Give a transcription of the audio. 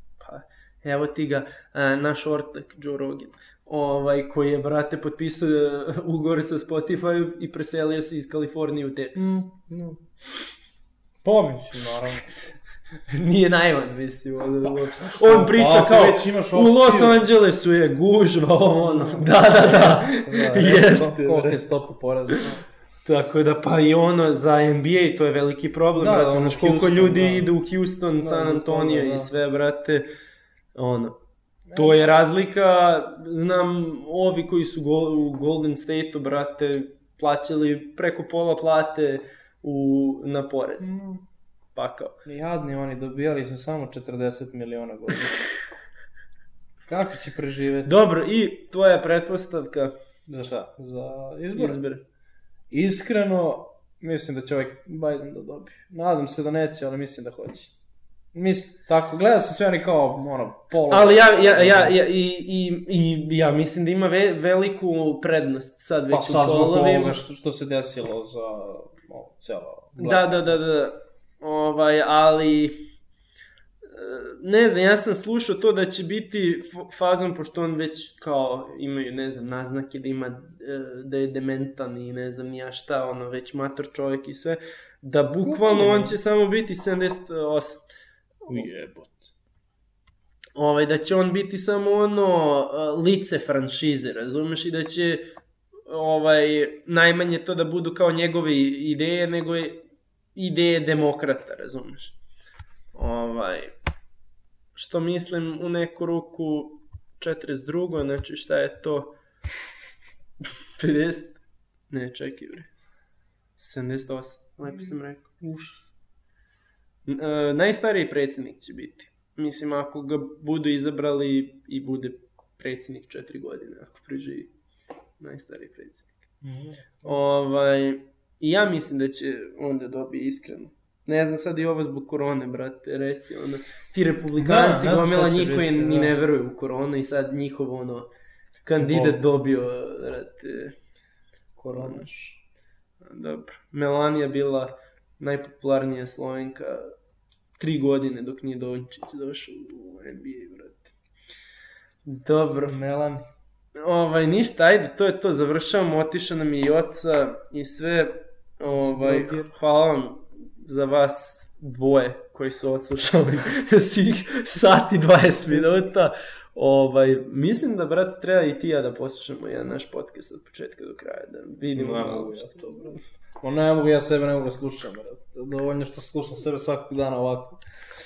Pa, evo ti ga, naš ortak Joe Rogan, ovaj, koji je, brate, potpisao e, ugovor sa Spotify i preselio se iz Kalifornije u Texas. Mm, no. Pomislim, naravno. Nije najvan, mislim, ono, uopšte. što? On priča Pa, kao, već imaš u opciju- Los Angelesu je gužva, ono, da, da, da, jeste, Koliko bre. je stopa poreza? Tako da, pa i ono, za NBA to je veliki problem, Da, brate, ono, koliko Houston, ljudi da. ide u Houston, Da, San da, Antonio da, da. i sve, brate, ono, to je razlika, znam, ovi koji su go, u Golden State-u, brate, plaćali preko pola plate u, na porez, pa kao. Jadni oni, dobijali su samo 40 miliona godina. Kako će preživeti? Dobro, i tvoja pretpostavka, Za šta? Za izbor? izbor. Iskreno, mislim da će ovaj Biden da dobije. Nadam se da neće, ali mislim da hoće. Mislim, tako, gledao sam sve oni kao, ono, pola... Ali ja, ja, ja, ja, i, i, i ja mislim da ima ve, veliku prednost sad već Pa u polovima. ovoga što, što se desilo za o, cijela... Da, da, da, da. Ovaj, ali... e, Ne znam, ja sam slušao to da će biti fazom, pošto on već kao imaju, ne znam, naznake da ima, e, da je dementan i ne znam nija šta, ono, već mator čovjek i sve, da bukvalno on će samo biti 78. Ujebot. Ovaj, da će on biti samo ono lice franšize, razumeš, i da će ovaj, najmanje to da budu kao njegove ideje, nego je ideje demokrata, razumeš. Ovaj, što mislim u neku ruku 42. znači šta je to 50 ne čekaj bre 78 lepo sam rekao užas e, najstariji predsjednik će biti mislim ako ga budu izabrali i bude predsjednik 4 godine ako preživi najstariji predsjednik ovaj i ja mislim da će onda dobije iskreno ne znam sad i ovo zbog korone, brate, reci, ono, ti republikanci, Da, znam gomila njih koji reći, ni da. ne veruju u koronu i sad njihov, ono, kandidat Bol. dobio, brate, Koronaš. dobro. Melanija bila najpopularnija Slovenka tri godine dok nije Dončić došao u NBA, brate. Dobro. Melan. Ovaj, ništa, ajde, to je to, završavamo, otišao nam je i oca i sve. Ovaj, hvala vam za vas dvoje koji su odslušali svih sati 20 minuta. Ovaj, mislim da, brat, treba i ti ja da poslušamo jedan naš podcast od početka do kraja, da vidimo Ne mogu ja to, brate. Ma ne mogu, ja sebe ne mogu da slušam, brate. Dovoljno što slušam sebe svakog dana ovako.